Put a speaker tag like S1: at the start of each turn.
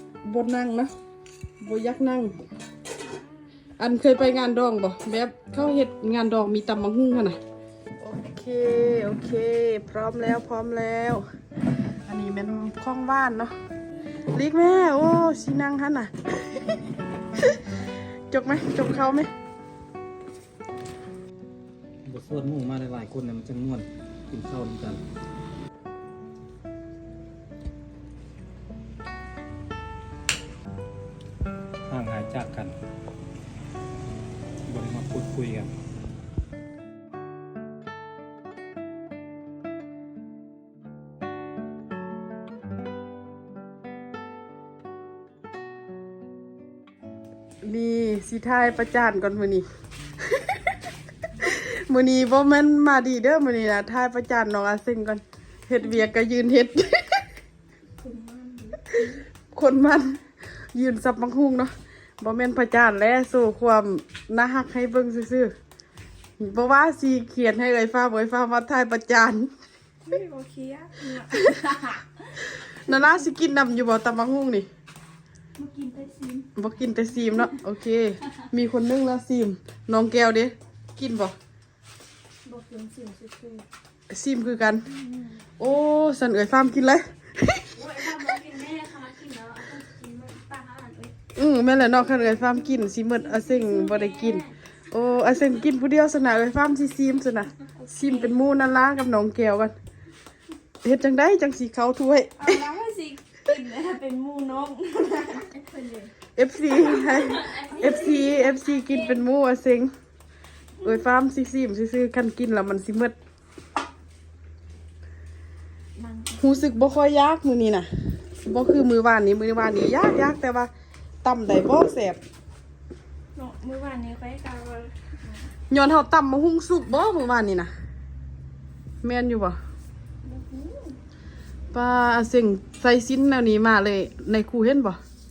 S1: บนนั่งนะบ่อยักนั่ง อันเคยไปงานดองบ่แบบเขาเฮ็ดงานดองมีตำบักหุ่งหั่นน่ะโอเค โอเค พร้อมแล้วพร้อมแล้ว อันนี้เป็นข้องบ้านเนาะลิกแม่ โอ้สินั่งหั่นน่ะ จกไหมจกเขาไหม
S2: บทสวดหมู่มาหลายๆคนเนี่ยมันจะม่วนกินข้าวด้วยกัน
S1: นี่สิทายประจานก่อนมื้อนี้ มื้อนี้บ่แม่นมาดีเด้อมื้อนี้นะทายประจานน้องอาเซิงก่อนเฮ็ดเวียกก็ยืนเฮ็ด คนมันยืนสับบังฮุงเนาะบ่แม่นประจานและสู่ความน่าฮักให้เบิ่งซื่อๆบ่ว่าสิเขียนให้เอ่ยฟ้าบ่เอ่ยฟ้ามาทายประจาน
S3: ไม่โอเคอะ
S1: นานาสิกินนำอยู่บ่ตำบังฮุงนี่
S3: มากินไปซิม
S1: บ่กินแต่ซีมเนาะโอเค มีคนนึงแล้วซีมน้องแก้วเด้กินบ่
S3: บอกกินซิมซื่อ
S1: ซีมคือกัน โอ้สันเอ่ยฟาร์มกินเลย
S3: ๆโอ้ยถ้าบอกกินแม่ค่ะกินแล้วเอาไปกินมันป้าหาอันเอ้ย
S1: อืมแม่นแหละเนาะคันเอ่ยฟาร์มกินสิหมดอาเซ็งบ่ได้กิน โอ้อาเซ็งกินผู้เดียวสนะเอ่ยฟาร์มสิซีมสนะซีมเป็นหมู่นั่นล่ะกับน้องแก้วกันเฮ็ดจังไดจังสิเข้าถ้วย
S3: เอาแล้วให้สิ กินนะเป็นหมูนกเป็นเลย
S1: FC ให้ FC FC กินเป็นหมู่อาเซ็งเอ่ยฟาร์มสิซีมซื่อๆคันกินแล้วมันสิหมด
S3: นั่ง
S1: รู้สึกบ่ค่อยยากมื้อนี้น่ะบ่คือมื้อวานนี้มื้อวานนี้ยากยากแต่ว่าตำได้บ่แซ่บ
S3: เนาะเมื่อวานนี้ไปกาวา
S1: ย้อนเฮาตำมาหุงสุกบ่มื้อวานนี้น่ะแม่นอยู่บ่ ป้าเสิ่งใส่สิ้นแนวนี้มาเลย ในครูเห็นบ่